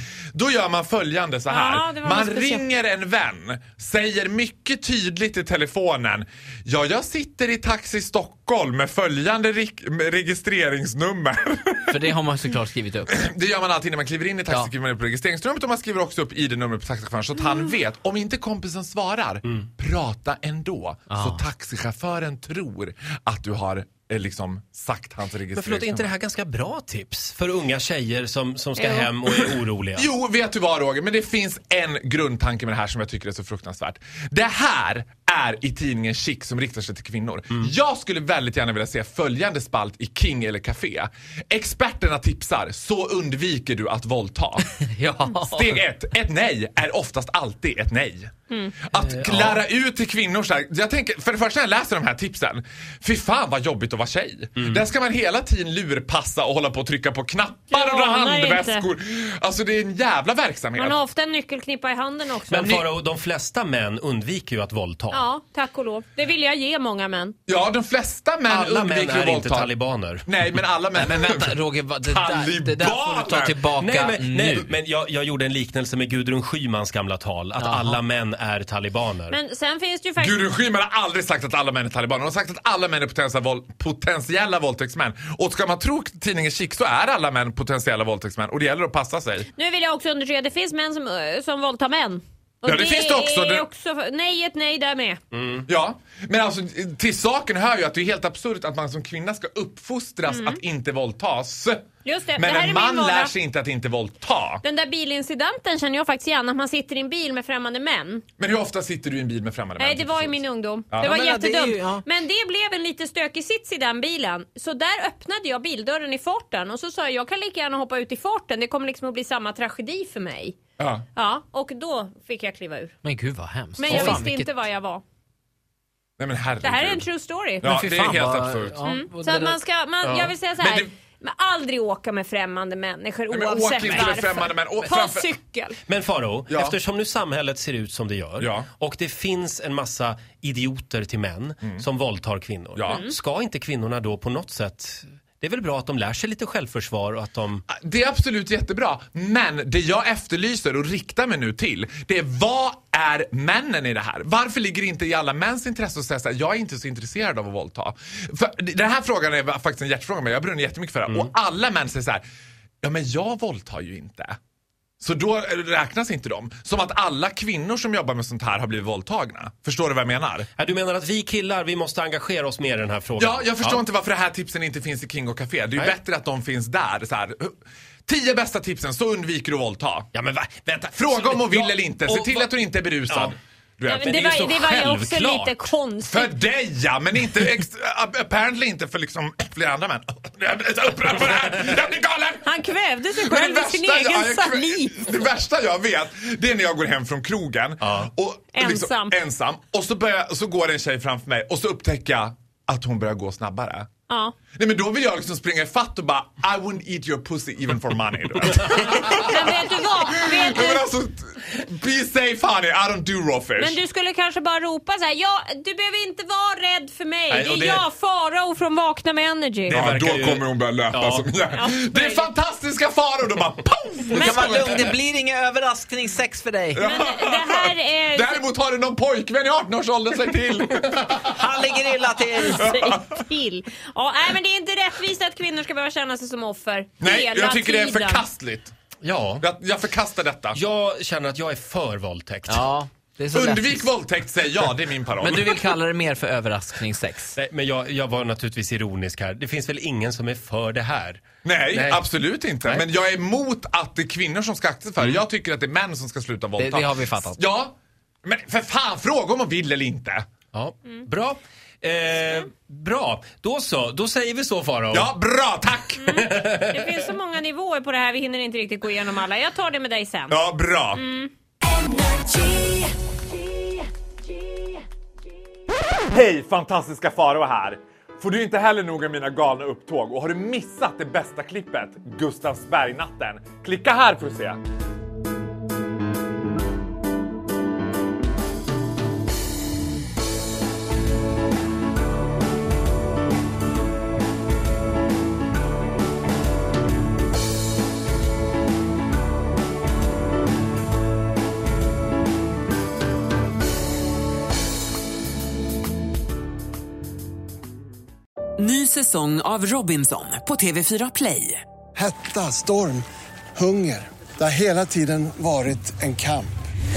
då gör man följande så här. Ja, det var man något speciellt. ringer en vän, säger mycket tydligt i telefonen. Ja, jag sitter i Taxi Stockholm med följande rik- med registreringsnummer. För det har man såklart skrivit upp. Det gör man alltid när man kliver in i taxi, Ja. skriver man upp registreringsnumret och man skriver också upp ID-numret på taxichauffören så att han vet. Om inte kompisen svarar, prata ändå. Så taxichauffören tror att du har eh, liksom sagt hans Men förlåt, är inte det registreringsnummer. här ganska bra tips för unga tjejer som, som ska Jo. hem och är oroliga? Jo, vet du vad Roger? Men det finns en grundtanke med det här som jag tycker är så fruktansvärt. Det här är i tidningen Chic som riktar sig till kvinnor. Jag skulle väldigt gärna vilja se följande spalt i King eller Café. Experterna tipsar, så undviker du att våldta. Ja. Steg ett, ett nej är oftast alltid ett nej. Mm. Eh, Att klara ut till kvinnor så här, jag tänker, för det första när jag läser de här tipsen, fy fan vad jobbigt att vara tjej. Mm. Där ska man hela tiden lurpassa och hålla på och trycka på knappar och dra Ja, nej, inte. handväskor. Alltså det är en jävla verksamhet. Man har ofta en nyckelknippa i handen också. Men Farao, de flesta män undviker ju att våldta. Ja, Ja, tack och lov. Det vill jag ge många män. Ja, de flesta män Alla män undviker är inte våldta. talibaner. Nej, men alla män. Men vänta Roger, vad- det där, det där får du ta Talibaner! tillbaka Nej, men, nu. nej, men jag, jag gjorde en liknelse med Gudrun Schymans gamla tal. Att alla män är talibaner. Men sen finns det ju faktiskt... Gudrun Schyman har aldrig sagt att alla män är talibaner. Hon har sagt att alla män är potentiella, våld, potentiella våldtäktsmän. Och ska man tro tidningen Chic så är alla män potentiella våldtäktsmän. Och det gäller att passa sig. Nu vill jag också understryka, det finns män som, eh, som våldtar män. Och Ja, det finns det också. Är Det- också nej, ett nej där med. Ja, men alltså till saken hör ju att det är helt absurt att man som kvinna ska uppfostras att inte våldtas. Mm. Just det, det men här är en min man vardag. lär sig inte att inte våldta. Den där bilincidenten känner jag faktiskt igen, att man sitter i en bil med främmande män. Men hur ofta sitter du i en bil med främmande Nej, män? det var i min ungdom. Ja. Det var Ja, men ja, det är jättedumt. ju- ja. Men det blev en lite stökig sits i den bilen. Så där öppnade jag bildörren i farten och så sa jag, jag kan lika gärna hoppa ut i farten. Det kommer liksom att bli samma tragedi för mig. Ja. Ja, och då fick jag kliva ur. Men gud vad hemskt. Men Åh, jag fan, visste vilket- inte vad jag var. Nej men herregud. Det här är en true story. Ja, fy det är fan, helt vad- absurt. ja, och Mm. Så det att där- man ska, man, jag vill säga så Men här. det- Men aldrig åka med främmande människor men åk oavsett inte med varför. främmande män. Och Ta framför- cykel. Men Faro, Ja. eftersom nu samhället ser ut som det gör Ja. och det finns en massa idioter till män som våldtar kvinnor. Mm. Ja. Mm. Ska inte kvinnorna då på något sätt... Det är väl bra att de lär sig lite självförsvar och att de... Det är absolut jättebra, men det jag efterlyser och riktar mig nu till, det är vad är männen i det här? Varför ligger det inte i alla mäns intresse att säga såhär, jag är inte så intresserad av att våldta? För den här frågan är faktiskt en hjärtfråga, men jag brunner jättemycket för den. Och alla män säger så här: ja men jag våldtar ju inte. Så då räknas inte de. Som att alla kvinnor som jobbar med sånt här har blivit våldtagna. Förstår du vad jag menar? Ja, du menar att vi killar, vi måste engagera oss mer i den här frågan? Ja, jag förstår inte varför det här tipsen inte finns i Kingo Café. Det är ju Nej. bättre att de finns där. Så här, tio bästa tipsen, så undviker du våldta. Ja, men va? vänta. Fråga om hon vill Ja, eller inte. Se och till va- att hon inte är berusad. Ja. Du Nej, vet. men det det, är ju så var, det var ju också självklart. lite konstigt. För dig ja, men inte ex- a- apparently inte för liksom flera andra män. Jag blir så upprörd på det här! Jag blir galen! Han kvävde sig Men det själv i sin värsta egen jag- jag- saliv. Det värsta jag vet, det är när jag går hem från krogen. Och liksom Ensam. ensam. Och så, börjar, så går en tjej framför mig och så upptäcker jag att hon börjar gå snabbare. Ja. Nej men då vill jag liksom springa ifatt och bara I wouldn't eat your pussy even for money. du vet. Men vet du vad? Vet Nej, du, men alltså, be safe honey, I don't do raw fish. men du skulle kanske bara ropa så här. Ja, du behöver inte vara rädd för mig. Nej, det och är det- jag, Farao från Vakna med Energy. Det- Ja, verkar då ju- kommer hon börja löpa Ja. som jag. Det är möjligt. fantastiska faror! Då bara poff! Du Då kan kan man- vara lugn, det blir inga överraskningssex för dig. Men det här är... Däremot har du någon pojkvän i 18-årsåldern, säg till! Han ligger illa till. Säg till. Ja, nej, men det är inte rättvist att kvinnor ska behöva känna sig som offer Nej, hela jag tycker det är tiden. förkastligt. Ja. Jag, jag förkastar detta. Jag känner att jag är för våldtäkt. Ja, det är så lätt. Undvik våldtäkt, säger jag. Det är min paroll. Men du vill kalla det mer för överraskningssex? Nej, men jag, jag var naturligtvis ironisk här. Det finns väl ingen som är för det här? Nej, Nej. absolut inte. Men jag är emot att det är kvinnor som ska akta sig för det. Jag tycker att det är män som ska sluta våldta. det har vi fattat. Ja, men för fan, fråga om man vill eller inte. Ja, Mm. bra. Eh, bra, då så. Då säger vi så Farao. Ja, bra, tack! Det finns så många nivåer på det här, vi hinner inte riktigt gå igenom alla. Jag tar det med dig sen. Ja, bra. Hej, fantastiska Faro här! Får du inte heller nog av mina galna upptåg och har du missat det bästa klippet, Gustavsbergnatten? Klicka här för att se! Ny säsong av Robinson på TV4 Play. Hetta, storm, hunger. Det har hela tiden varit en kamp.